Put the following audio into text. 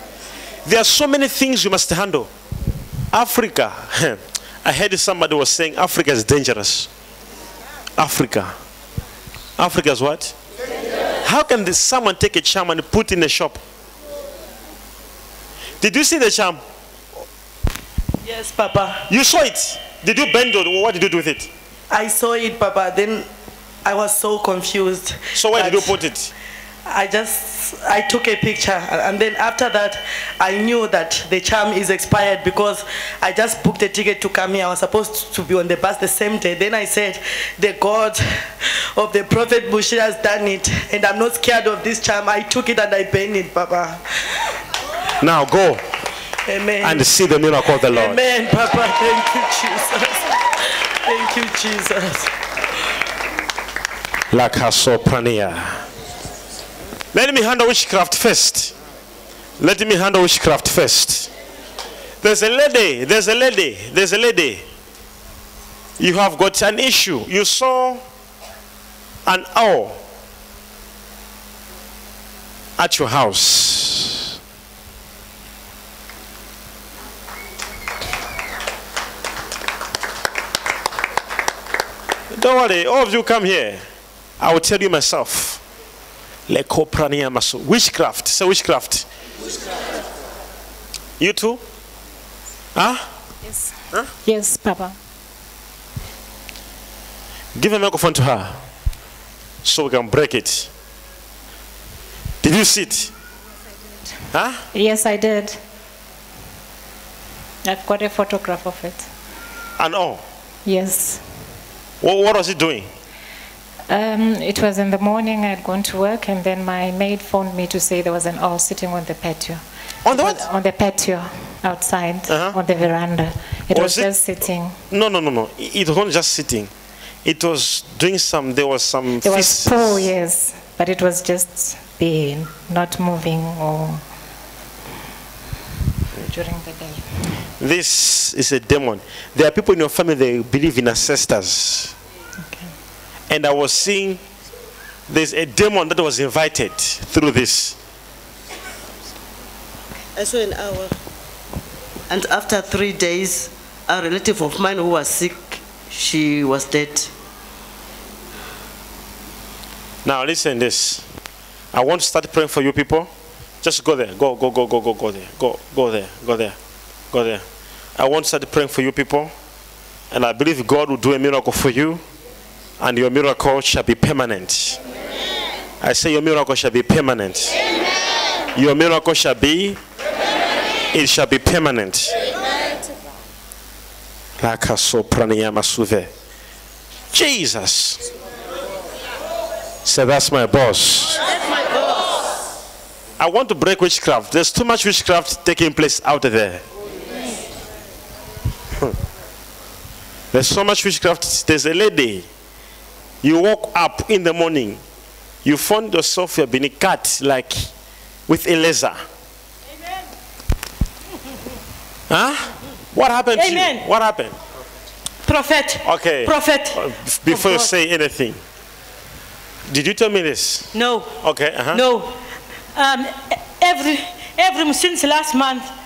There are so many things you must handle. Africa. I heard somebody was saying Africa is dangerous. Africa. Africa is what? How can this, someone take a charm and put in a shop? Did you see the charm? Yes, Papa. You saw it. Did you bend it? What did you do with it? I saw it, Papa. Then I was so confused. So where did you But- put it? I just I took a picture and then after that I knew that the charm is expired because I just booked a ticket to come here. I was supposed to be on the bus the same day. Then I said the God of the prophet Bushi has done it and I'm not scared of this charm. I took it and I burned it, Papa. Now go Amen. and see the miracle of the Lord. Amen, Papa. Thank you, Jesus. Thank you, Jesus. like her soprania. Let me handle witchcraft first. Let me handle witchcraft first. There's a lady, there's a lady, there's a lady. You have got an issue. You saw an owl at your house. Don't worry, all of you come here. I will tell you myself. Lekoprania maso. Witchcraft. Say witchcraft. You too? Huh? Yes, Papa. Give a microphone to her so we can break it. Did you see it? Huh? Yes, I did. I got a photograph of it. And oh, Yes. what, what was it doing? Um, it was in the morning. I had gone to work, and then my maid phoned me to say there was an owl sitting on the patio. On the It was what? On the patio outside, Uh-huh. on the veranda. It Was was, it- just sitting. No, no, no, no. It it wasn't just sitting. It was doing some. There was some. There was feces. poo, yes, but it was just being, not moving or during the day. This is a demon. There are people in your family they believe in ancestors. And I was seeing there's a demon that was invited through this. I saw an hour. And after three days, a relative of mine who was sick, she was dead. Now listen this. I want to start praying for you people. Just go there. Go, go, go, go, go, go there. Go, go there. Go there. Go there. I want to start praying for you people. And I believe God will do a miracle for you. And your miracle shall be permanent. I say your miracle shall be permanent. Your miracle shall be it shall be permanent. Laka sopraniyama suve. Jesus. Say, that's my boss. I want to break witchcraft. There's too much witchcraft taking place out there. Hmm. There's so much witchcraft. There's a lady. You woke up in the morning. You found yourself you have been cut like with a laser. Huh? What happened to Amen. you? What happened? Prophet. Okay. Prophet. Uh, Before you God. say anything, did you tell me this? No, Okay. Uh-huh. no. Um, e- every, every, since last month,